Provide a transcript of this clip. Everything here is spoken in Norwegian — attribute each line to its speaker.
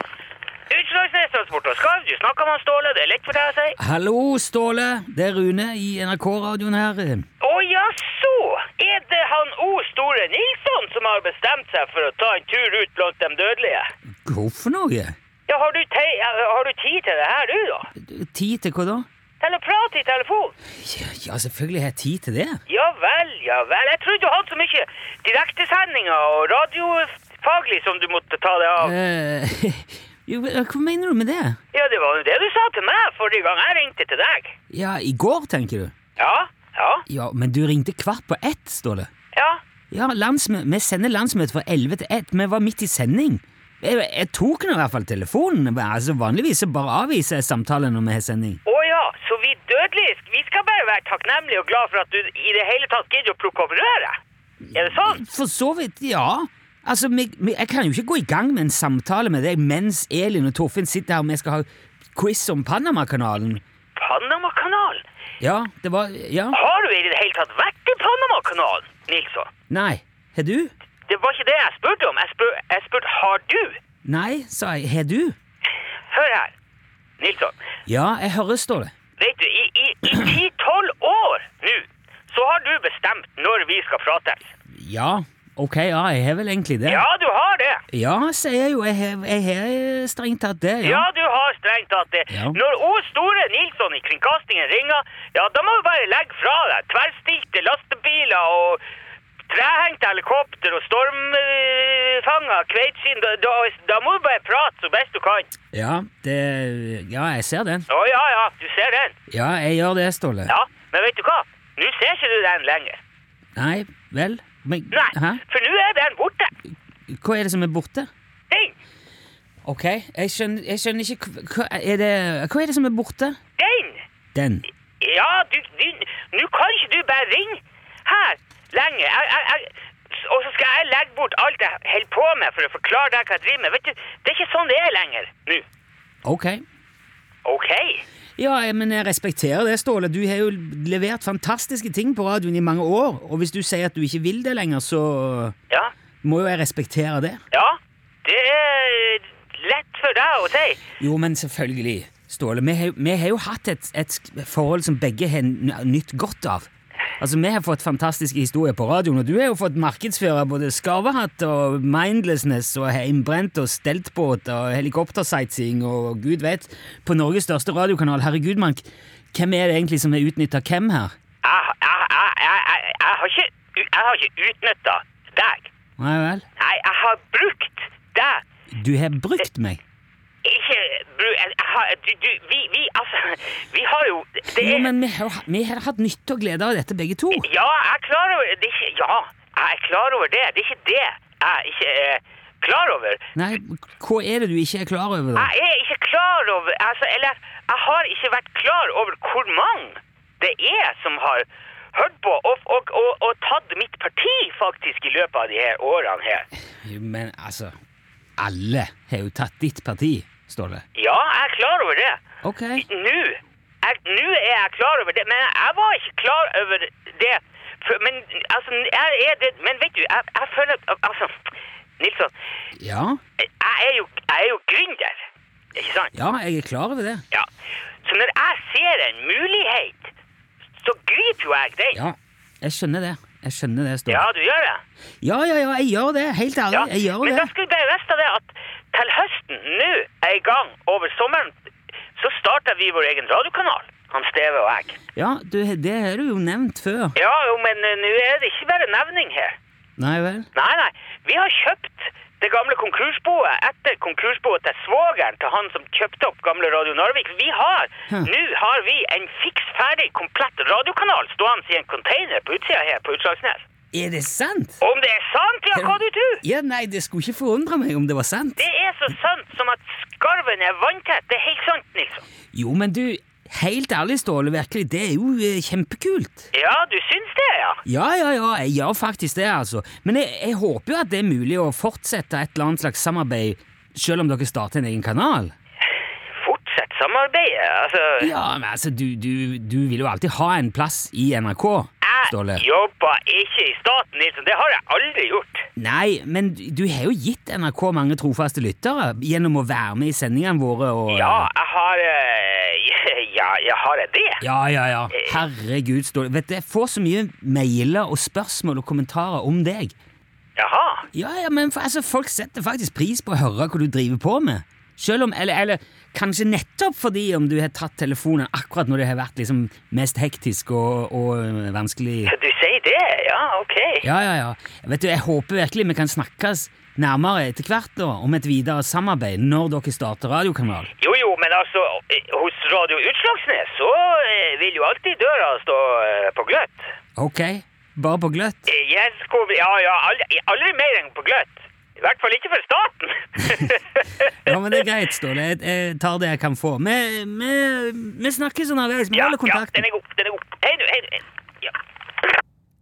Speaker 1: Utslagsnes Transport og Skarv, du snakker med han Ståle, det er lett for deg å si.
Speaker 2: Hallo, Ståle. Det er Rune i NRK-radioen her.
Speaker 1: Å jaså, er det han O. Store Nilsson som har bestemt seg for å ta en tur ut blant de dødelige?
Speaker 2: Hvorfor noe?
Speaker 1: Ja, har du, te har du tid til det her, du da?
Speaker 2: Tid til hva da?
Speaker 1: Til å prate i telefon?
Speaker 2: Ja, ja selvfølgelig har jeg tid til det.
Speaker 1: Ja vel, ja vel. Jeg trodde du hadde så mye direktesendinger og radiofaglig som du måtte ta deg av.
Speaker 2: Eh, jo, hva mener du med det?
Speaker 1: Ja, det var jo det du sa til meg forrige gang jeg ringte til deg.
Speaker 2: Ja, i går, tenker du?
Speaker 1: Ja, ja,
Speaker 2: Ja, men du ringte kvart på ett, Ståle.
Speaker 1: ja.
Speaker 2: Ja, landsmø vi sender landsmøte fra 11 til 1. Vi var midt i sending. Jeg, jeg tok nå i hvert fall telefonen. Men Altså, Vanligvis så bare avviser jeg samtaler når vi har sending.
Speaker 1: Å ja, så vi dødelige Vi skal bare være takknemlige og glad for at du i det hele tatt gidder å plukke opp røret. Er det sånn?
Speaker 2: For så vidt, ja. Altså, vi, vi, Jeg kan jo ikke gå i gang med en samtale med deg mens Elin og Torfinn sitter her og vi skal ha quiz om Panamakanalen.
Speaker 1: Panamakanalen?
Speaker 2: Ja, det var Ja.
Speaker 1: Har du i det hele tatt vært i Panamakanalen, Nilsson?
Speaker 2: Nei. Har du?
Speaker 1: Det var ikke det jeg spurte om. Jeg spurte, jeg spurte har du?
Speaker 2: Nei, sa jeg. Har du?
Speaker 1: Hør her, Nilsson.
Speaker 2: Ja, jeg hører, står det.
Speaker 1: Vet du, i, i, i 10-12 år nå, så har du bestemt når vi skal prates.
Speaker 2: Ja. Ok, ja, jeg har vel egentlig det.
Speaker 1: Ja, du har det.
Speaker 2: Ja, sier jeg jo. Jeg har- Jeg har strengt tatt det,
Speaker 1: Ja, du har strengt tatt det.
Speaker 2: Ja.
Speaker 1: Når O. Store Nilsson i Kringkastingen ringer, ja, da må du bare legge fra deg tverrstilte lastebiler og trehengte helikopter og stormfanger, kveitskinn. Da, da, da må du bare prate så best du kan.
Speaker 2: Ja, det Ja, jeg ser den.
Speaker 1: Å ja, ja, du ser den.
Speaker 2: Ja, jeg gjør det, Ståle.
Speaker 1: Ja, men vet du hva? Nå ser ikke du den lenger.
Speaker 2: Nei, vel Men
Speaker 1: Nei,
Speaker 2: Hæ?
Speaker 1: for nå er den borte.
Speaker 2: Hva er det som er borte?
Speaker 1: Den,
Speaker 2: Ok, jeg skjønner, jeg skjønner ikke hva- hva er, det, hva er det som er borte?
Speaker 1: den.
Speaker 2: Den.
Speaker 1: Ja, du, du, nå kan ikke du bare ringe her lenge. Jeg, jeg, jeg, og så skal jeg legge bort alt jeg holder på med for å forklare deg hva jeg driver med. Vet du, det er ikke sånn det er lenger nå.
Speaker 2: Ok.
Speaker 1: Ok.
Speaker 2: Ja, jeg- men jeg respekterer det, Ståle. Du har jo levert fantastiske ting på radioen i mange år, og hvis du sier at du ikke vil det lenger, så
Speaker 1: Ja.
Speaker 2: må jo jeg respektere det.
Speaker 1: Ja. Det er lett for deg å si.
Speaker 2: Jo, men selvfølgelig, Ståle. Vi har, vi har jo hatt et, et sk- forhold som begge har n- nytt godt av. Altså, Vi har fått fantastiske historier på radioen, og du har jo fått markedsføre både skarvehatt og mindlessness og heimbrent og steltbåt og helikoptersightseeing og gud vet På Norges største radiokanal, herregud, Mank, hvem er det egentlig som har utnytta hvem her?
Speaker 1: Jeg, jeg, jeg, jeg, jeg, jeg har ikke, jeg har ikke utnytta deg.
Speaker 2: Nei vel?
Speaker 1: Nei, jeg har brukt deg.
Speaker 2: Du har brukt meg.
Speaker 1: Ikke bru... Jeg, jeg har, du, du, vi, vi, altså Vi har jo det
Speaker 2: Jo,
Speaker 1: er-
Speaker 2: men vi har, vi har hatt nytte og glede av dette, begge to.
Speaker 1: Ja, jeg er klar over det. Er ikke, ja, jeg er klar over det. Det er ikke det jeg ikke er klar over.
Speaker 2: Nei, hva er det du ikke er klar over? da?
Speaker 1: Jeg er ikke klar over altså, Eller jeg har ikke vært klar over hvor mange det er som har hørt på og, og, og, og tatt mitt parti, faktisk, i løpet av de her årene her.
Speaker 2: Jo, Men altså Alle har jo tatt ditt parti, Ståle.
Speaker 1: Ja, jeg er klar over det.
Speaker 2: Ok.
Speaker 1: Nå jeg- nå er jeg klar over det, men jeg var ikke klar over det. For- Men altså, jeg er det Men vet du, jeg, jeg føler at- Altså, Nilsson.
Speaker 2: Ja,
Speaker 1: jeg er jo, jeg er jo gründer, ikke sant?
Speaker 2: ja, jeg er klar over det.
Speaker 1: Ja. Så når jeg ser en mulighet, så griper jo jeg den.
Speaker 2: Ja, jeg skjønner det. Jeg skjønner det,
Speaker 1: Ja,
Speaker 2: Ståle.
Speaker 1: du gjør det?
Speaker 2: Ja, ja, ja, jeg gjør det. Helt ærlig,
Speaker 1: Ja.
Speaker 2: jeg gjør
Speaker 1: Men da
Speaker 2: det.
Speaker 1: skal vi bare vite det at til høsten, nå er jeg i gang over sommeren, så starter vi vår egen radiokanal, han Steve og jeg.
Speaker 2: Ja, du, Det har du jo nevnt før.
Speaker 1: Ja, jo, men eh, nå er det ikke bare nevning her.
Speaker 2: Nei vel?
Speaker 1: Nei, nei. Vi har kjøpt det gamle konkursboet etter konkursboet til svogeren til han som kjøpte opp gamle Radio Narvik. Vi har,
Speaker 2: Hm.
Speaker 1: Nå har vi en fiks ferdig, komplett radiokanal stående i en container på utsida her på Utslagsnes.
Speaker 2: Er det sant?
Speaker 1: Om det er sant, ja, hva du tror?
Speaker 2: Ja, Nei, det skulle ikke forundre meg om det var sant.
Speaker 1: Det er så sant som at skarven er vanntett. Det er helt sant, Nilsson.
Speaker 2: Jo, men du, helt ærlig, Ståle, virkelig, det er jo eh, kjempekult.
Speaker 1: Ja, du syns det, ja?
Speaker 2: Ja, ja, ja, jeg gjør faktisk det, altså. Men jeg, jeg håper jo at det er mulig å fortsette et eller annet slags samarbeid, selv om dere starter en egen kanal.
Speaker 1: Fortsett samarbeidet, altså.
Speaker 2: Ja, men altså, du, du, du vil jo alltid ha en plass i NRK,
Speaker 1: Jeg
Speaker 2: Ståle.
Speaker 1: jobber ikke i staten, Nilsson. Det har jeg aldri gjort.
Speaker 2: Nei, men du har jo gitt NRK mange trofaste lyttere gjennom å være med i sendingene våre og
Speaker 1: Ja, jeg har eh, Ja, jeg har det.
Speaker 2: Ja, ja, ja. Herregud, Ståle. Vet du, jeg får så mye mailer og spørsmål og kommentarer om deg.
Speaker 1: Jaha.
Speaker 2: Ja, ja, men for, altså, folk setter faktisk pris på å høre hva du driver på med. Selv om, eller, eller kanskje nettopp fordi om du har tatt telefonen akkurat når det har vært liksom mest hektisk og, og øh, vanskelig.
Speaker 1: Du sier det? Ja, ok.
Speaker 2: Ja, ja, ja. Vet du, jeg håper virkelig vi kan snakkes nærmere etter hvert da, om et videre samarbeid når dere starter radiokanal.
Speaker 1: Jo, jo, men altså, eh, hos Radio Utslagsnes så eh, vil jo alltid døra stå eh, på gløtt.
Speaker 2: Ok, bare på gløtt.
Speaker 1: Eh, Jeg skulle, ja, ja, aldri, aldri mer enn på gløtt. I hvert fall ikke for staten.
Speaker 2: Ja, men det er greit, Ståle. Jeg, jeg tar det jeg kan få. Vi, vi, vi snakkes underveis. Vi
Speaker 1: ja,
Speaker 2: holder
Speaker 1: ja,
Speaker 2: kontakten.
Speaker 1: den er god, den er god. Hei du, hei du. hei du. Ja.